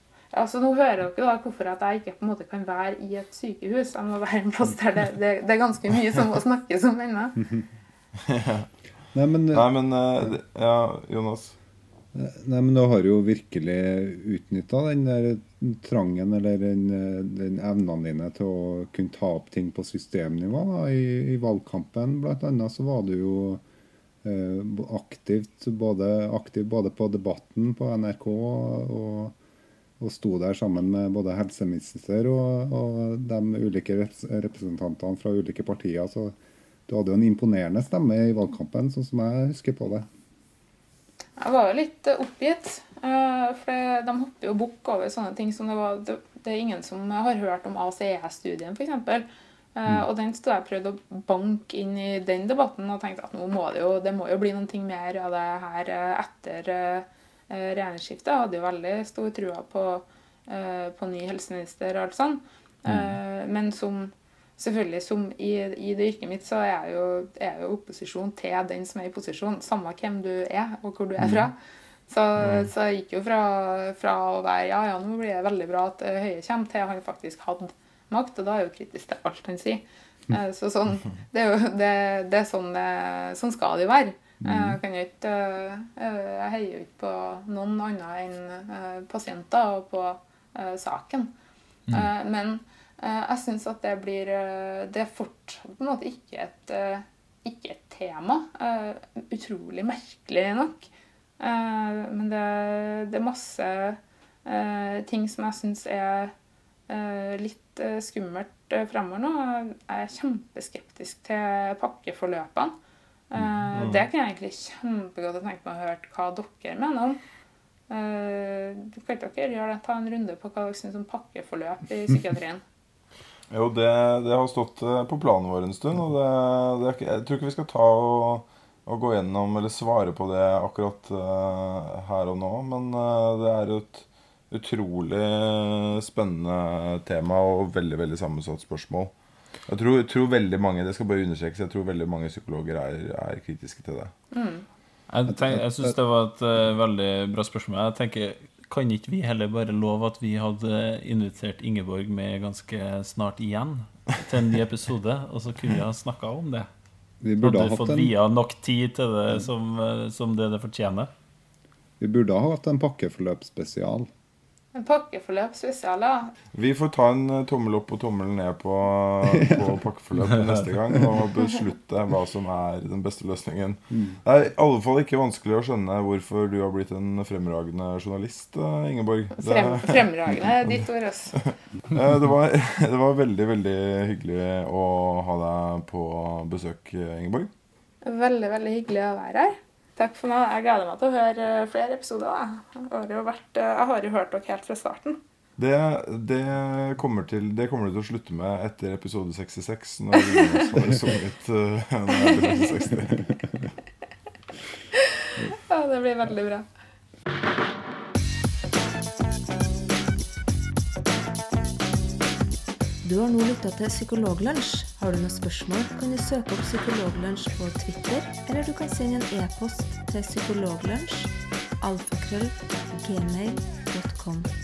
Altså, nå hører dere da hvorfor at jeg ikke på en måte kan være i et sykehus. Jeg må være en plass der det, det, det er ganske mye som må snakkes om ennå. Nei, men, Nei, men uh, Ja, Jonas. nei, men du har jo virkelig utnytta den der trangen eller den, den evnene dine til å kunne ta opp ting på systemnivå. Da. I, I valgkampen blant annet så var du jo eh, aktivt både, aktiv både på Debatten på NRK og, og sto der sammen med både helseminister og, og de ulike representantene fra ulike partier. Så du hadde jo en imponerende stemme i valgkampen, sånn som jeg husker på det. Jeg var jo litt eh, oppgitt. eh, For de hopper jo bukk over sånne ting som det var Det, er ingen som har hørt om ACE-studien, f.eks. Mm. og den stod jeg prøvde å banke inn i den debatten og tenkte at nå må det jo, det må jo bli noe mer av det her eh, etter regjeringsskiftet. Jeg hadde jo veldig stor trua på, eh, på ny helseminister og alt sånn. Mm. men som selvfølgelig som i, i det yrket mitt så er jeg jo, er jeg jo opposisjon til den som er i posisjon, samme hvem du er og hvor du er fra. Så, så jeg gikk jo fra, fra å være ja, ja, nå blir det veldig bra at eh, Høie kommer, til han faktisk hadde makt, og da er jeg jo kritisk til alt han sier. Eh, Så sånn, det er jo det, det er sånn, det- sånn skal det jo være. Jeg kan ikke eh, Jeg heier jo ikke på noen annet enn eh, pasienter og på eh, saken. Mm. Men eh, jeg syns at det blir eh, Det er fortsatt på en måte ikke et, eh, ikke et tema. Eh, Utrolig merkelig nok. Eh, Men det, det er masse eh, ting som jeg syns er eh, litt eh, skummelt eh, fremover nå. Jeg er kjempeskeptisk til pakkeforløpene. Eh, Det kan jeg egentlig kjempegodt tenkt meg å høre hva dere mener om. Uh, kan ikke dere gjøre det? Ta en runde på hva dere syns om pakkeforløp i psykiatrien? Jo, det, det har stått eh, på planen vår en stund. Og det, det ikke, jeg tror ikke vi skal ta og, og gå gjennom eller svare på det akkurat uh, her og nå. Men uh, det er jo et utrolig spennende tema og veldig veldig sammensatt spørsmål. Jeg tror, jeg tror veldig mange det skal bare understrekes, jeg tror veldig mange psykologer er, er kritiske til det. Jeg, tenk, jeg syns det var et uh, veldig bra spørsmål. Jeg tenker, Kan ikke vi heller bare love at vi hadde invitert Ingeborg med ganske snart igjen til en ny episode, og så kunne vi ha snakka om det? Vi burde Hadde ha fått en, via nok tid til det som, eh, som det det fortjener? vi burde ha hatt en pakkeforløpsspesial. En pakkeforløp spesial, ja. Vi får ta en eh, tommel opp og tommel ned på, på pakkeforløpet neste gang og beslutte hva som er den beste løsningen. Det er i alle fall ikke vanskelig å skjønne hvorfor du har blitt en fremragende journalist, eh, Ingeborg. Frem, fremragende er ditt ord. ass. eh, det, var, det var veldig, veldig hyggelig å ha deg på besøk, Ingeborg. Veldig, veldig hyggelig å være her. Takk for meg. Jeg gleder meg til å høre eh, flere episoder. Har jo, vært, eh, jeg har jo hørt dere helt fra starten. Det, det, kommer til, det kommer du til å slutte med etter episode 66, når Jonas har sunget uh, episode 60. Ja, det blir veldig bra. Du har nå lytta til Psykologlunsj. Har du noen spørsmål, kan du søke opp Psykologlunsj på Twitter, eller du kan sende en e-post til psykologlunsj alfakrøll gmail.com.